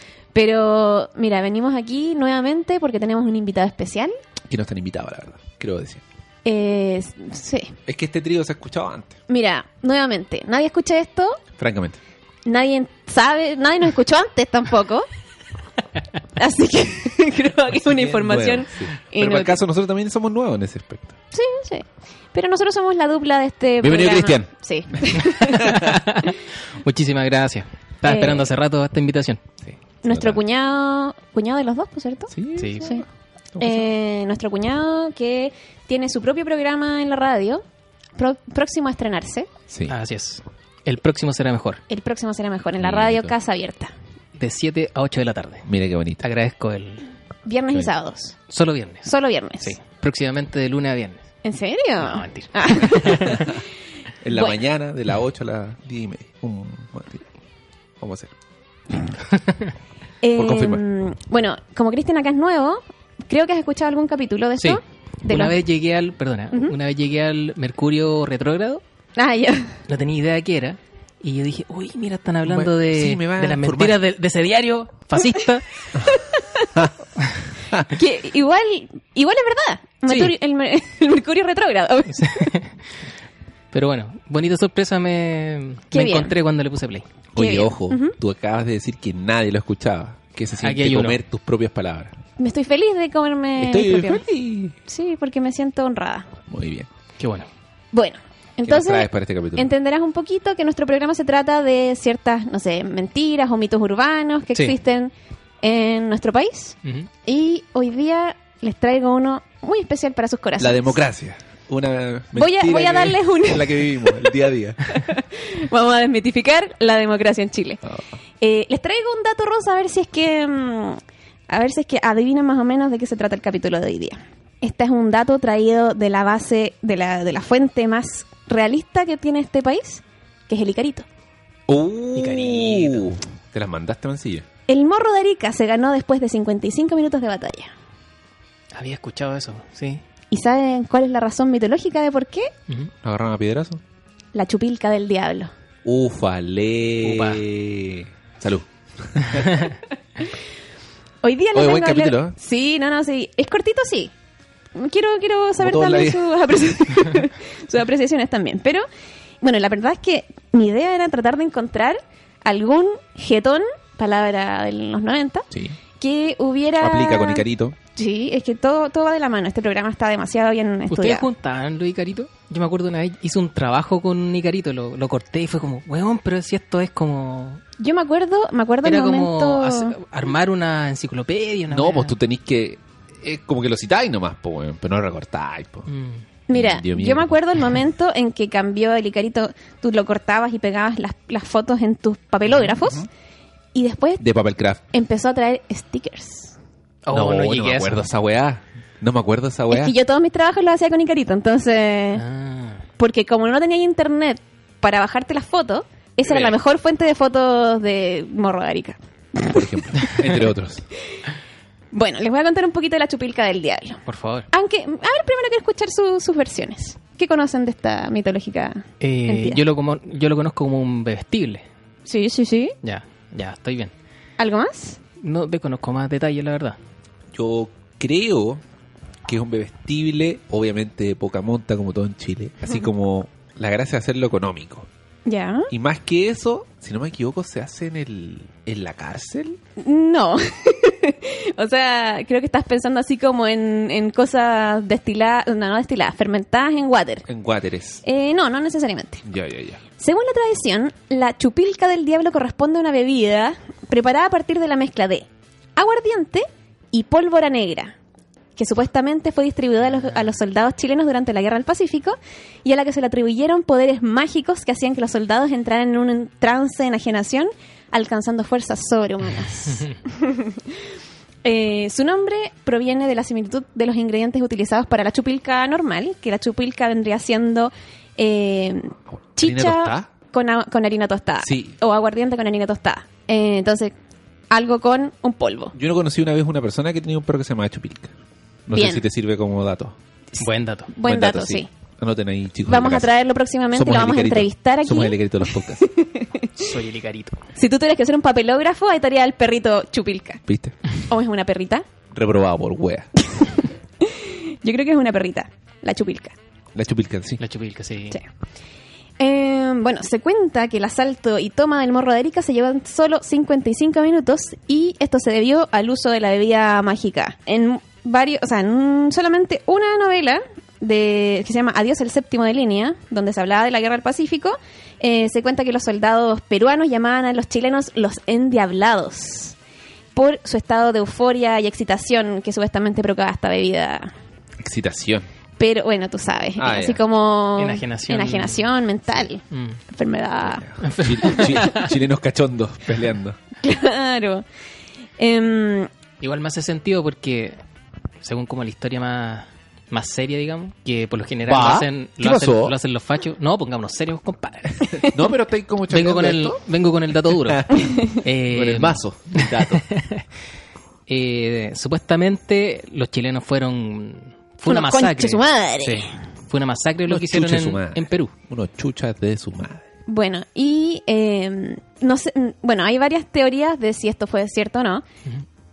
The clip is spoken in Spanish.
Pero mira, venimos aquí nuevamente porque tenemos un invitado especial. Que no están invitados, la verdad, quiero decir. Eh, sí. Es que este trío se ha escuchado antes, Mira, nuevamente, nadie escucha esto, francamente. nadie sabe, nadie nos escuchó antes tampoco. Así que creo que es una Bien información. nuevo, sí. Pero inútil. para el caso, nosotros también somos nuevos en ese aspecto. Sí, sí. Pero nosotros somos la dupla de este. Bienvenido, programa. Cristian. Sí. Muchísimas gracias. Estaba Eh. esperando hace rato esta invitación. Sí, Nuestro ¿verdad? cuñado, cuñado de los dos, por cierto. Sí, Sí. Sí. ¿Cómo Eh, nuestro cuñado que tiene su propio programa en la radio, pro- próximo a estrenarse. sí. Así es. El próximo será mejor, El próximo será mejor, en la Bonito. radio Casa Abierta. de 7 a 8 de la tarde. Mira qué bonito. Agradezco el Viernes y Sí. sábados. solo viernes. Solo viernes. Sí, próximamente de lunes a viernes. ¿En serio? No, mentira. Ah. En la Bueno. mañana, de las 8 a las 10 y media. Un momentito. Vamos a hacer. Eh, confirmar. bueno, como Cristian acá es nuevo, creo que has escuchado algún capítulo de Sí. esto. De una los- vez llegué al, perdona, Ujú. una vez llegué al Mercurio retrógrado, Ah, ya. no tenía idea de qué era y yo dije, "Uy, mira, están hablando Bueno, de, sí, me va de a las informar. mentiras de, de ese diario fascista." Que igual, igual es verdad. Sí. Mercurio- el, mer- el Mercurio retrógrado. Pero bueno, bonita sorpresa me, Qué me bien. encontré cuando le puse play. Qué Oye, bien. ojo, Ujú. tú acabas de decir que nadie lo escuchaba. Que se siente hay uno. comer tus propias palabras. Me estoy feliz de comerme. mis Estoy propios- feliz. Sí, porque me siento honrada. Muy bien. Qué bueno. Bueno, ¿Qué nos entonces traes para este capítulo? entenderás un poquito que nuestro programa se trata de ciertas, no sé, mentiras o mitos urbanos que Sí. existen en nuestro país. Ujú. Y hoy día les traigo uno muy especial para sus corazones. la democracia. Una Voy a- mentira voy a que- darles un- en la que vivimos el día a día. Vamos a desmitificar la democracia en Chile. Oh, Eh, les traigo un dato rosa a ver si es que mm, a ver si es que adivinan más o menos de qué se trata el capítulo de hoy día. Este es un dato traído de la base de la, de la fuente más realista que tiene este país, que es el Icarito. Uh, Mi cariño. te las mandaste mancilla. El morro de Arica se ganó después de 55 minutos de batalla. Había escuchado eso, sí. ¿Y saben cuál es la razón mitológica de por qué? Ujú. ¿Lo agarraron a piedrazo? La chupilca del diablo. Ufale. Salud. Hoy día les Oye, vengo buen a hablar- capítulo, ¿eh? Sí, no, no, sí. Es cortito, sí. Quiero, quiero saber todo en la también sus, apreci- sus apreciaciones también. Pero, bueno, la verdad es que mi idea era tratar de encontrar algún jetón, palabra de los 90, Sí. que hubiera... Aplica con Icarito. Sí, es que todo, todo va de la mano. Este programa está demasiado bien ¿Ustedes estudiado. juntaban los Icaritos? Yo me acuerdo una vez hice un trabajo con un Icarito, lo, lo corté y fue como, weón, pero si esto es como. Yo me acuerdo, me acuerdo Era el momento... como hacer- armar una enciclopedia. Una No, weá. pues tú tenés que. Es como que lo citáis nomás, po, weón, pero no lo recortáis, pues. po. Mm. Mira, Dios mío. yo me acuerdo el momento en que cambió el Icarito, tú lo cortabas y pegabas las, las fotos en tus papelógrafos y después De papel craft. empezó a traer stickers. Oh, no, no, llegué a me eso. acuerdo esa weá. No me acuerdo esa weá. Es que yo todos mis trabajos los hacía con Icarito, entonces... Ah. Porque como no tenía internet para bajarte las fotos, esa era Eh. la mejor fuente de fotos de Morro de Arica. Por ejemplo, entre otros. Bueno, les voy a contar un poquito de la chupilca del diablo. Por favor. Aunque, a ver, primero quiero escuchar su- sus versiones. ¿Qué conocen de esta mitológica Eh, entidad? yo, lo como, yo lo conozco como un bebestible. Sí, sí, sí. Ya, ya, estoy bien. ¿Algo más? No desconozco más detalles, la verdad. Yo creo que es un bebestible, obviamente de poca monta, como todo en Chile. Así como la gracia de hacerlo económico. Ya. Y más que eso, si no me equivoco, se hace en, el, en la cárcel. No. o sea, creo que estás pensando así como en, en cosas destiladas, no, no destiladas, fermentadas en water. En Guáteres. Eh, no, no necesariamente. Ya, ya, ya. Según la tradición, la chupilca del diablo corresponde a una bebida preparada a partir de la mezcla de aguardiente y pólvora negra, que supuestamente fue distribuida a los, a los soldados chilenos durante la Guerra del Pacífico y a la que se le atribuyeron poderes mágicos que hacían que los soldados entraran en un trance de enajenación, alcanzando fuerzas sobrehumanas. Eh, su nombre proviene de la similitud de los ingredientes utilizados para la chupilca normal, que la chupilca vendría siendo eh, ¿Harina chicha tostada? con, a- con harina tostada Sí. o aguardiente con harina tostada. Eh, entonces, algo con un polvo. Yo no conocí una vez una persona que tenía un perro que se llamaba Chupilca. No Bien. sé si te sirve como dato. Buen dato. Buen, dato, sí. Anoten ahí, chicos. Vamos en la a casa. traerlo próximamente, lo Somos el vamos a Icarito. entrevistar aquí. Somos el Icarito de los podcasts. Soy el Icarito. Si tú tuvieras que hacer un papelógrafo, ahí estaría el perrito Chupilca. ¿Viste? ¿O es una perrita? Reprobado por wea. Yo creo que es una perrita, la Chupilca. La Chupilca, en sí. La chupilca, sí. Sí. Eh, bueno, se cuenta que el asalto y toma del morro de Arica se llevan solo 55 minutos y esto se debió al uso de la bebida mágica. En varios, o sea, en solamente una novela de, que se llama Adiós el séptimo de línea, donde se hablaba de la guerra del Pacífico, eh, se cuenta que los soldados peruanos llamaban a los chilenos los endiablados por su estado de euforia y excitación que supuestamente provocaba esta bebida Excitación. pero bueno, tú sabes, Ah, así ya. como Enajenación. enajenación mental, Mm. enfermedad, Chil- chi- chilenos cachondos peleando. claro. Em, Igual me hace sentido porque, según como la historia más, más seria, digamos, que por lo general Pa, lo hacen, ¿qué lo, hacen, pasó? lo hacen los fachos. No, pongámonos serios, compadre. No, pero estáis como Vengo con, el, chacoteando vengo con el dato duro. esto Eh, Con el mazo. Dato. eh, supuestamente los chilenos fueron... Fue una Unos masacre. conches su madre. Sí. Fue una masacre lo Unos que hicieron chuches su en, madre. en Perú. Unos chuchas de su madre. bueno, y em, no sé, mm, bueno, hay varias teorías de si esto fue cierto o no.